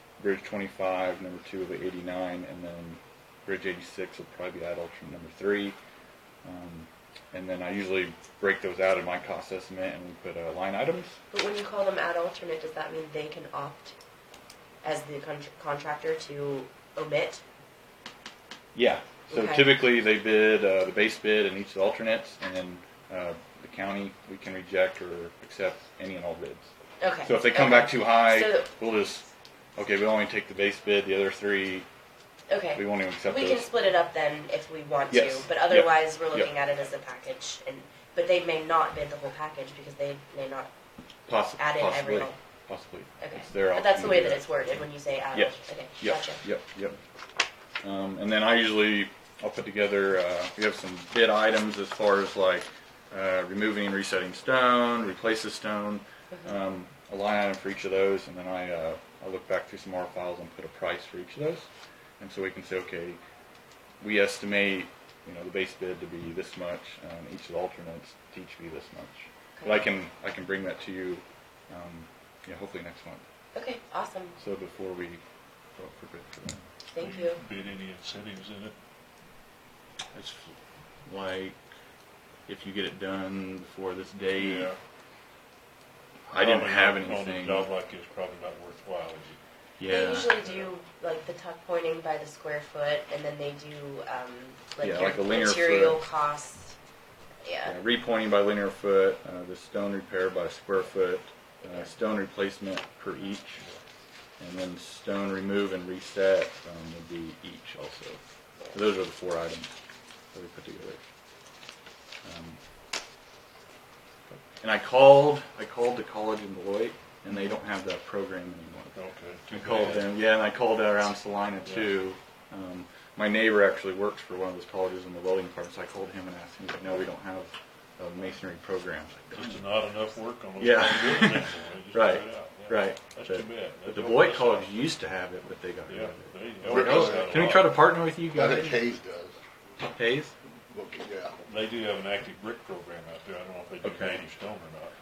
bridge 25, number two will be 89, and then bridge 86 will probably be adults from number three. Um, and then I usually break those out in my cost estimate and we put uh, line items. But when you call them ad alternate, does that mean they can opt as the con- contractor to omit? Yeah. So Okay. typically they bid uh, the base bid and each of the alternates, and then uh, the county we can reject or accept any and all bids. Okay. So if they come okay. back too high, So- we'll just okay. We only take the base bid. The other three Okay. we won't even accept We those. can split it up then if we want Yes. to, but Yep. otherwise we're Yep. looking at it as a package. And but they may not bid the whole package because they may not. Possi- add in possibly. every- possibly. Okay. It's their but that's the option way to do that it's worded when you say ad Yes. alternate. Okay. Yep, Gotcha. yep, yep. Um, and then I usually, I'll put together, uh, we have some bid items as far as like, uh, removing and resetting stone, replace the stone, um, a line item for each of those, and then I, uh, I look back through some more files and put a price for each of those. And so we can say, okay, we estimate, you know, the base bid to be this much, um, each of the alternates to each be this much. But I can, I can bring that to you, um, yeah, hopefully next month. Okay. Awesome. So before we go up for bid for that. Thank Do you. Bid any incentives in it? It's, like if you get it done before this date. yeah. I didn't Probably have not- on a anything. Job like this, probably not worthwhile, is it? They Yeah, usually do like the tuck pointing by the square foot, and then they do um, like Yeah, your like a linear material foot. costs. Yeah. Yeah, repointing by linear foot, uh, the stone repair by square foot, uh, stone replacement per each, and then stone remove and reset um, would be each also. So those are the four items that we put together. Um, and I called, I called the college in Beloit, and they don't have that program anymore. Okay. I called them, yeah, and I called around Salina too. Um, my neighbor actually works for one of those colleges in the welding department, so I called him and asked him, he's like, no, we don't have a masonry program. I was like, Just not enough work on those. Yeah. things doing that, so they just Right, put it out, yeah. Right. But- That's too bad. But That's the what Beloit I College saw. used to have it, but they got rid Yeah. of it. they- Where they else- got a Can we lot. try to partner with you I think guys? Hayes does. Hayes? Look, yeah. They do have an active brick program out there. I don't know if they do Okay. native stone or not.